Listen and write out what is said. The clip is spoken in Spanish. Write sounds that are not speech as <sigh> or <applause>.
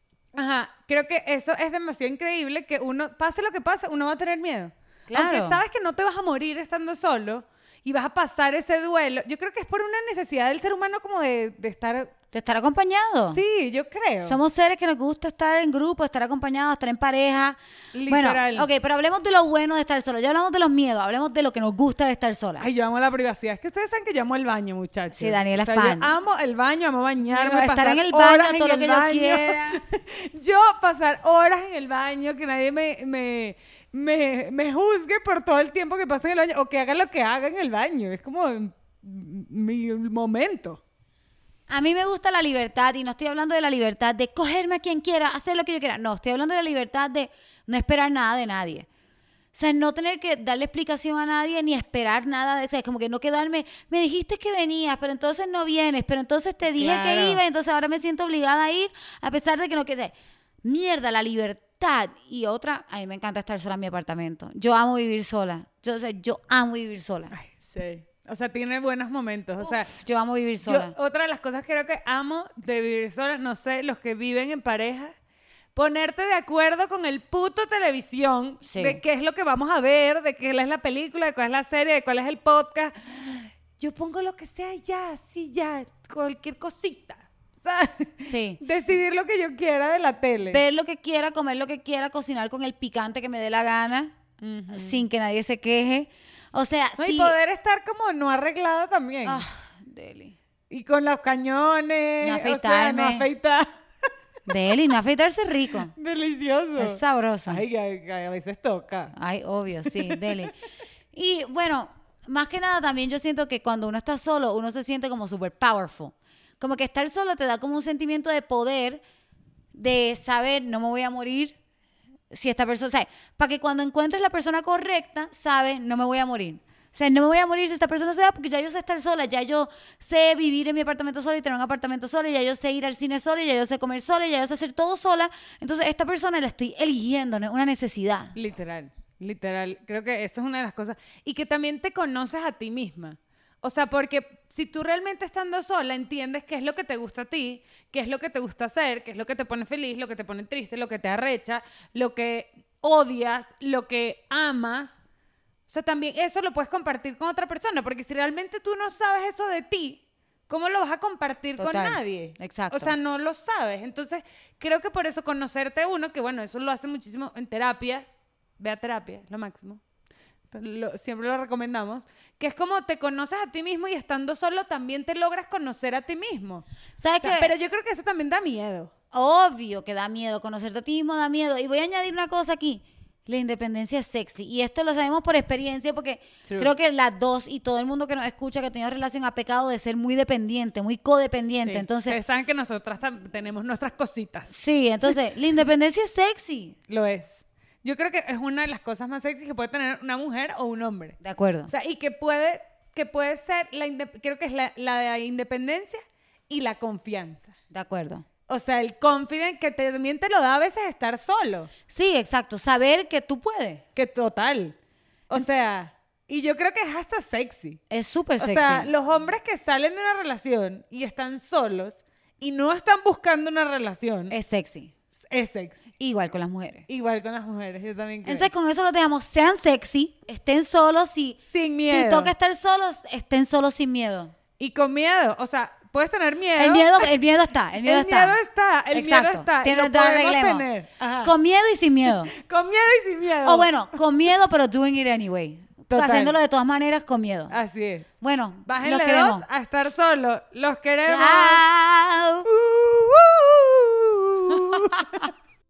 Ajá, creo que eso es demasiado increíble que uno, pase lo que pase, uno va a tener miedo. Claro. Aunque sabes que no te vas a morir estando solo y vas a pasar ese duelo, yo creo que es por una necesidad del ser humano como de, de estar... ¿Te estar acompañado? Sí, yo creo. Somos seres que nos gusta estar en grupo, estar acompañados, estar en pareja. Literal. Bueno, ok, pero hablemos de lo bueno de estar sola. Ya hablamos de los miedos, hablemos de lo que nos gusta de estar sola. Ay, yo amo la privacidad. Es que ustedes saben que yo amo el baño, muchachos. Sí, Daniela es yo fan. amo el baño, amo bañarme, Digo, estar pasar en el baño horas todo en lo el que yo baño. quiera. <laughs> yo pasar horas en el baño, que nadie me, me, me, me juzgue por todo el tiempo que paso en el baño o que haga lo que haga en el baño. Es como mm, mi momento. A mí me gusta la libertad y no estoy hablando de la libertad de cogerme a quien quiera, hacer lo que yo quiera. No, estoy hablando de la libertad de no esperar nada de nadie. O sea, no tener que darle explicación a nadie ni esperar nada. De, o sea, como que no quedarme, me dijiste que venías, pero entonces no vienes, pero entonces te dije Claro. que iba, entonces ahora me siento obligada a ir, a pesar de que no que sea. Mierda, la libertad. Y otra, a mí me encanta estar sola en mi apartamento. Yo amo vivir sola. Yo, o sea, yo amo vivir sola. Ay, sí. O sea, tiene buenos momentos. O sea, Uf, yo amo vivir Yo- sola. otra de las cosas que creo que amo de vivir sola, no sé, los que viven en pareja, ponerte de acuerdo con el puto televisión Sí. de qué es lo que vamos a ver, de qué es la película, de cuál es la serie, de cuál es el podcast. Yo pongo lo que sea y ya, sí, ya, cualquier cosita. O sea, <laughs> sí. decidir lo que yo quiera de la tele. ver lo que quiera, comer lo que quiera, cocinar con el picante que me dé la gana, Ujú. sin que nadie se queje. O sea, No, sí. Y poder estar como no arreglada también. Ah, Deli. Y con los cañones, No o sea, no afeitarme. afeitar. <laughs> Deli, no afeitarse rico. Delicioso. Es sabroso. Ay, a- a- a veces toca. Ay, obvio, sí, Deli. Y bueno, más que nada también yo siento que cuando uno está solo, uno se siente como súper powerful. Como que estar solo te da como un sentimiento de poder de saber, no me voy a morir si esta persona, o sea, para que cuando encuentres la persona correcta, sabes, no me voy a morir. O sea, no me voy a morir si esta persona se va porque ya yo sé estar sola, ya yo sé vivir en mi apartamento sola y tener un apartamento sola, ya yo sé ir al cine sola, ya yo sé comer sola, ya yo sé hacer todo sola. Entonces, esta persona la estoy eligiendo, no es una necesidad. Literal, literal. Creo que eso es una de las cosas. Y que también te conoces a ti misma. O sea, porque si tú realmente estando sola entiendes qué es lo que te gusta a ti, qué es lo que te gusta hacer, qué es lo que te pone feliz, lo que te pone triste, lo que te arrecha, lo que odias, lo que amas. O sea, también eso lo puedes compartir con otra persona, porque si realmente tú no sabes eso de ti, ¿cómo lo vas a compartir con Total, nadie? exacto. O sea, no lo sabes. Entonces, creo que por eso conocerte uno, que bueno, eso lo hace muchísimo en terapia, ve a terapia, lo máximo. Lo- siempre lo recomendamos, que es como te conoces a ti mismo y estando solo también te logras conocer a ti mismo. ¿Sabes O sea, qué? pero yo creo que eso también da miedo. Obvio que da miedo, conocerte a ti mismo da miedo. Y voy a añadir una cosa aquí. La independencia es sexy. Y esto lo sabemos por experiencia porque True. creo que las dos y todo el mundo que nos escucha que ha tenido relación ha pecado de ser muy dependiente, muy codependiente. Sí. Entonces, Ustedes saben que nosotras tam- tenemos nuestras cositas. sí, entonces, la independencia es sexy. Lo es. Yo creo que es una de las cosas más sexy que puede tener una mujer o un hombre. De acuerdo. O sea, y que puede, que puede ser, la inde- creo que es la, la independencia y la confianza. De acuerdo. O sea, el confident que te- también te lo da a veces estar solo. Sí, exacto. Saber que tú puedes. Que total. O sea, y yo creo que es hasta sexy. Es súper O sexy. sea, los hombres que salen de una relación y están solos y no están buscando una relación es, Es sexy. sexy. Igual con las mujeres. Igual con las mujeres, yo también creo. Entonces, con eso los dejamos. Sean sexy, estén solos y Sin si miedo. toca estar solos, estén solos sin miedo. Y con miedo. O sea, puedes tener miedo. El miedo, el miedo está, el miedo <laughs> El está. miedo está, el miedo está, y Tiene- lo te podemos arreglemos. tener. Ajá. Con miedo y sin <laughs> miedo. Con miedo y sin miedo. o bueno, con miedo, pero doing it anyway. Total. Haciéndolo de todas maneras con miedo. Así es. Bueno, los Bájenle dos queremos. a estar solo. Los queremos. Chao. uh.